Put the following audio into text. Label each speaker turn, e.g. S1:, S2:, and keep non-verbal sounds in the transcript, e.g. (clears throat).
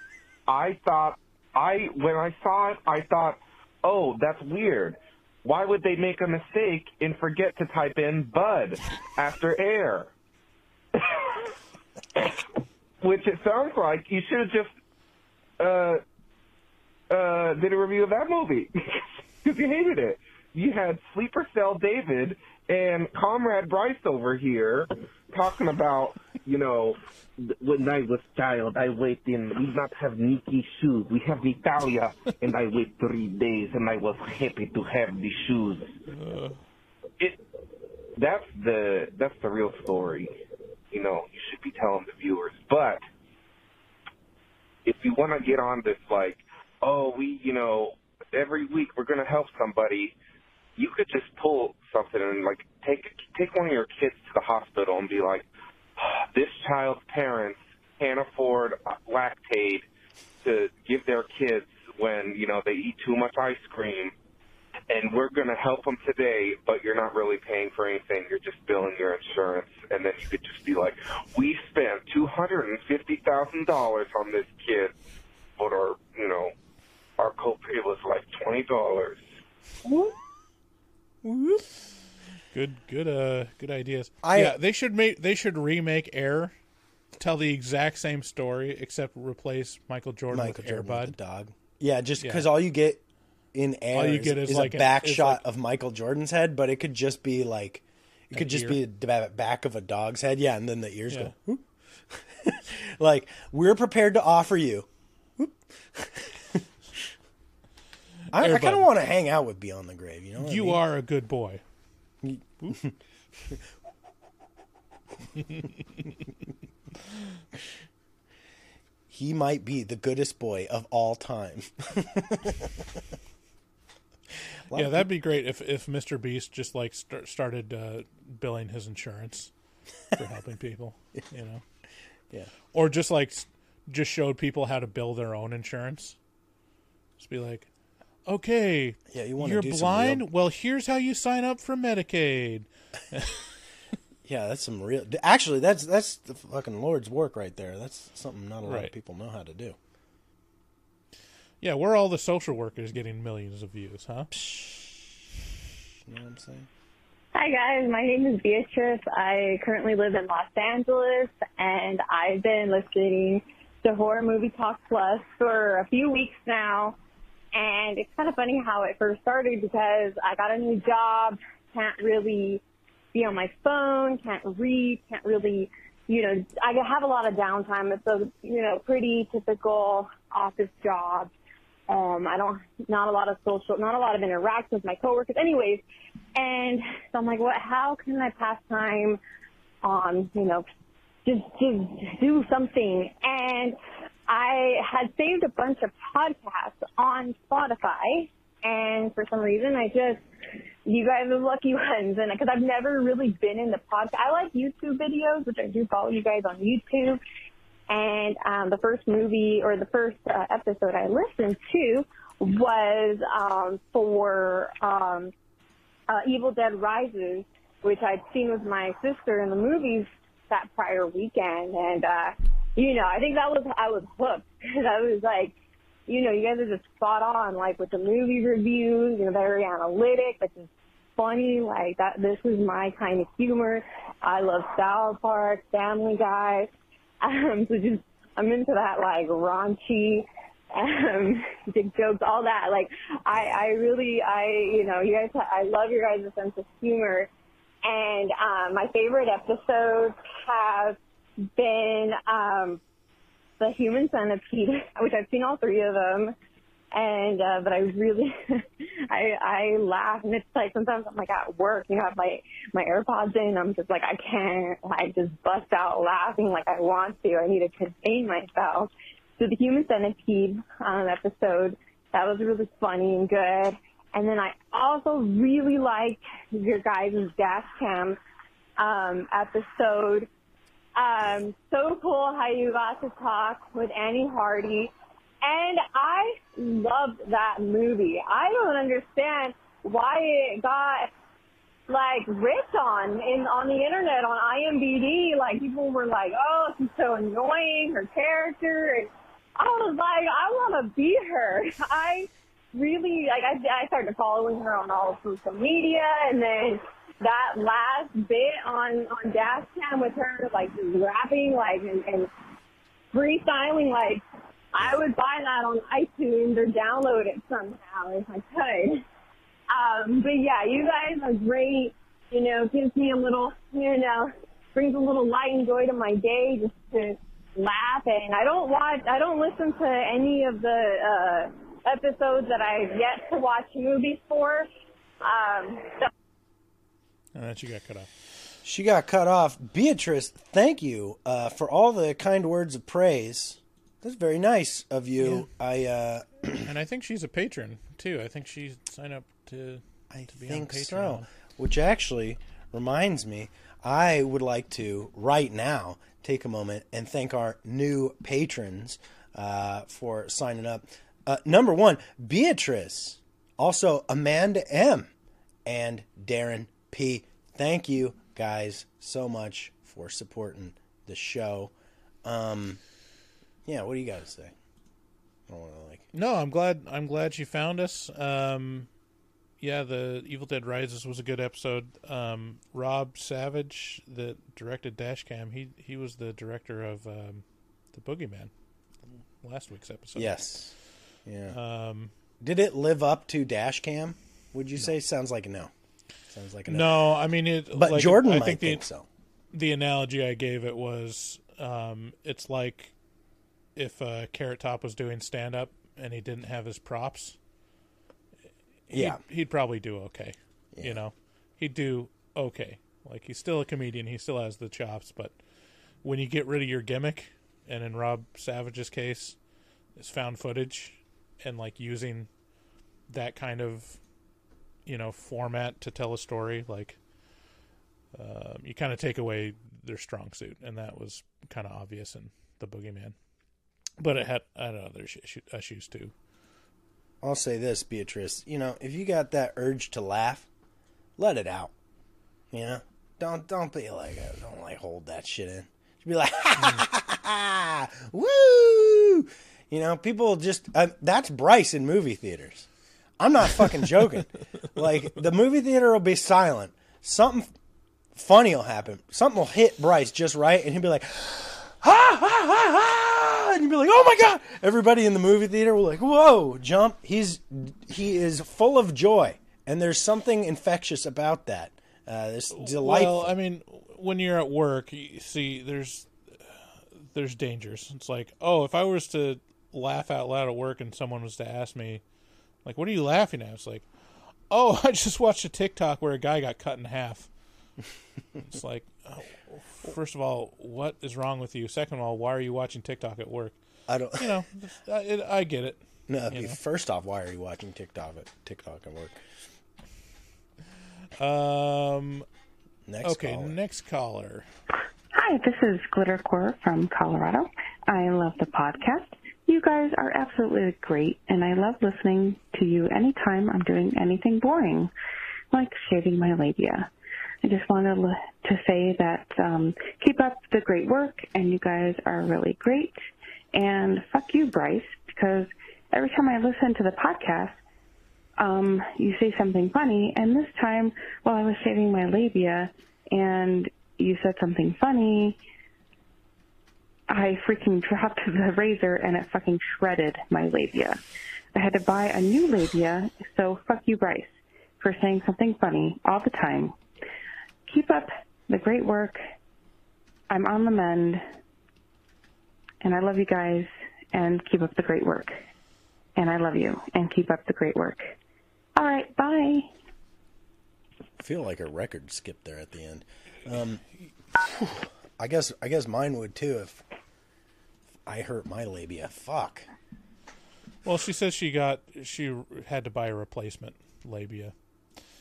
S1: I thought I when I saw it, I thought, oh, that's weird. Why would they make a mistake and forget to type in Bud after Air? (laughs) Which it sounds like you should have just uh, uh, did a review of that movie (laughs) because you hated it. You had Sleeper Cell David and Comrade Bryce over here talking about, you know, when I was child, I wait in, we not have Nike shoes. We have Italia, and I wait three days, and I was happy to have the shoes. It, that's the, that's the real story. You know, you should be telling the viewers. But, if you want to get on this, like, oh, we, you know, every week we're going to help somebody, you could just pull something and, like, take take one of your kids to the hospital and be like, this child's parents can't afford uh, Lactaid to give their kids when, you know, they eat too much ice cream. And we're going to help them today, but you're not really paying for anything. You're just billing your insurance. And then you could just be like, we spent $250,000 on this kid, but our, you know, our copay was like $20.
S2: Good, good, uh, good ideas.
S3: I-
S2: yeah, they should make they should remake Air, tell the exact same story except replace Michael Jordan
S3: Michael
S2: with
S3: Jordan with the dog. Yeah, just
S2: Yeah.
S3: because all you get in air
S2: All you
S3: is,
S2: get is
S3: is
S2: like
S3: a
S2: an-
S3: back
S2: is
S3: shot
S2: like-
S3: of Michael Jordan's head, but it could just be like it could just
S2: ear.
S3: be the back of a dog's head. Yeah, and then the ears
S2: Yeah.
S3: go. (laughs) Like we're prepared to offer you. (laughs) I, I kind of want to hang out with Beyond the Grave. You know, what I
S2: You
S3: mean?
S2: are a good boy.
S3: He might be the goodest boy of all time. (laughs)
S2: Yeah, that'd be great if if Mr. Beast just like st- started uh, billing his insurance for helping people. You know, (laughs)
S3: Yeah.
S2: or just like just showed people how to bill their own insurance. Just be like, okay,
S3: Yeah, you wanna
S2: you're
S3: do some
S2: blind.
S3: real-
S2: Well, here's how you sign up for Medicaid. (laughs)
S3: Yeah, that's some real. Actually, that's that's the fucking Lord's work right there. That's something not a lot
S2: Right.
S3: of people know how to do.
S2: Yeah, we're all the social workers getting millions of views, huh?
S3: You know what I'm saying?
S4: Hi guys, my name is Beatrice. I currently live in Los Angeles and I've been listening to Horror Movie Talk Plus for a few weeks now. And it's kind of funny how it first started because I got a new job, can't really be on my phone, can't read, can't really, you know, I have a lot of downtime. It's a, you know, pretty typical office job. Um, I don't, not a lot of social, not a lot of interaction with my coworkers. Anyways, and so I'm like, what? How can I pass time on, you know, just just do something? And I had saved a bunch of podcasts on Spotify, and for some reason, I just you guys are lucky (laughs) ones, and because I've never really been in the podcast, I like YouTube videos, which I do follow you guys on YouTube. And um, the first movie or the first uh, episode I listened to was um, for um, uh, Evil Dead Rises, which I'd seen with my sister in the movies that prior weekend, and uh, you know, I think that was I was hooked because I was like, you know, you guys are just spot on, like with the movie reviews, you know, very analytic, but just funny, like that. This is my kind of humor. I love South Park, Family Guy, (laughs) um, so just I'm into that like raunchy um, (laughs) jokes, all that. Like, I, I really, I, you know, you guys, I love your guys' sense of humor. And, um, my favorite episodes have been, um, the human centipede, (laughs) which I've seen all three of them. And, uh, but I really, (laughs) I, I laugh and it's like sometimes I'm like at work, you have my, my AirPods in, I'm just like, I can't, like just bust out laughing like I want to. I need to contain myself. So the human centipede um, episode, that was really funny and good. And then I also really liked your guys' dash cam um, episode. Um, so cool how you got to talk with Annie Hardy. And I loved that movie. I don't understand why it got like ripped on in on the internet on IMDb. Like people were like, "Oh, she's so annoying, her character," and I was like, I want to be her. (laughs) I really like. I I started following her on all social media, and then that last bit on on Dash Cam with her like just rapping like and, and freestyling like I would buy that on iTunes or download it somehow if I could. Um, but yeah, you guys are great. You know, gives me a little, you know, brings a little light and joy to my day just to laugh. And I don't watch, I don't listen to any of the uh, episodes that I've yet to watch movies for. Um, so
S2: And then she got cut off.
S3: She got cut off. Beatrice, thank you uh, for all the kind words of praise. That's very nice of you. I uh, (clears throat)
S2: and I think she's a patron too. I think she signed up to
S3: I
S2: to be
S3: think
S2: on Patreon.
S3: so. Which actually reminds me, I would like to right now take a moment and thank our new patrons uh, for signing up. Uh, number one, Beatrice. Also, Amanda M. and Darren P. Thank you guys so much for supporting the show. Um, yeah, what do you got to say? I don't want to like.
S2: No, I'm glad. I'm glad you found us. Um, yeah, the Evil Dead Rises was a good episode. Um, Rob Savage, that directed Dashcam, he he was the director of um, the Boogeyman, last week's episode.
S3: Yes. Yeah.
S2: Um,
S3: Did it live up to Dashcam? Would you say? Sounds like no. Sounds like a no.
S2: I mean it.
S3: But
S2: like,
S3: Jordan
S2: I think,
S3: think
S2: the,
S3: so.
S2: The analogy I gave it was, um, it's like if uh, Carrot Top was doing stand up and he didn't have his props. he'd-
S3: Yeah.
S2: he'd probably do okay. You know, he'd do okay. Like he's still a comedian, he still has the chops, but when you get rid of your gimmick, and in Rob Savage's case, is found footage and like using that kind of you know format to tell a story, like uh, you kind of take away their strong suit, and that was kind of obvious in the Boogeyman. But it had I had other issue, issues too.
S3: I'll say this, Beatrice. You know, if you got that urge to laugh, let it out. You know, don't don't be like uh, don't like hold that shit in. Just be like, (laughs) woo. You know, people just uh, that's Bryce in movie theaters. I'm not fucking joking. (laughs) like the movie theater will be silent. Something funny will happen. Something will hit Bryce just right, and he'll be like, ha ha ha ha, and you'll be like, oh my god! Everybody in the movie theater will like, whoa, jump. He's he is full of joy, and there's something infectious about that. Uh, this delightful.
S2: Well, I mean, when you're at work, you see, there's there's dangers. It's like, oh, if I was to laugh out loud at work and someone was to ask me, like, what are you laughing at? It's like, oh, (laughs) I just watched a TikTok where a guy got cut in half. it's (laughs) like, oh, first of all, what is wrong with you? Second of all, why are you watching TikTok at work?
S3: I don't.
S2: You know, (laughs) I, it, I get it.
S3: No,
S2: you
S3: be
S2: know.
S3: first off, why are you watching TikTok at TikTok at work?
S2: Um.
S3: Next
S2: okay,
S3: caller.
S2: next caller.
S5: Hi, this is Glittercore from Colorado. I love the podcast. You guys are absolutely great, and I love listening to you anytime I'm doing anything boring, like shaving my labia. I just wanted to say that um, keep up the great work, and you guys are really great. And fuck you, Bryce, because every time I listen to the podcast, um, you say something funny, and this time while I was shaving my labia, and you said something funny, I freaking dropped (laughs) the razor and it fucking shredded my labia. I had to buy a new labia, so fuck you, Bryce, for saying something funny all the time. Keep up the great work. I'm on the mend, and I love you guys, and keep up the great work. And I love you, and keep up the great work. All right, bye.
S3: I feel like a record skipped there at the end. Um, I guess I guess mine would too if I hurt my labia. Fuck.
S2: Well, she says she got she had to buy a replacement labia.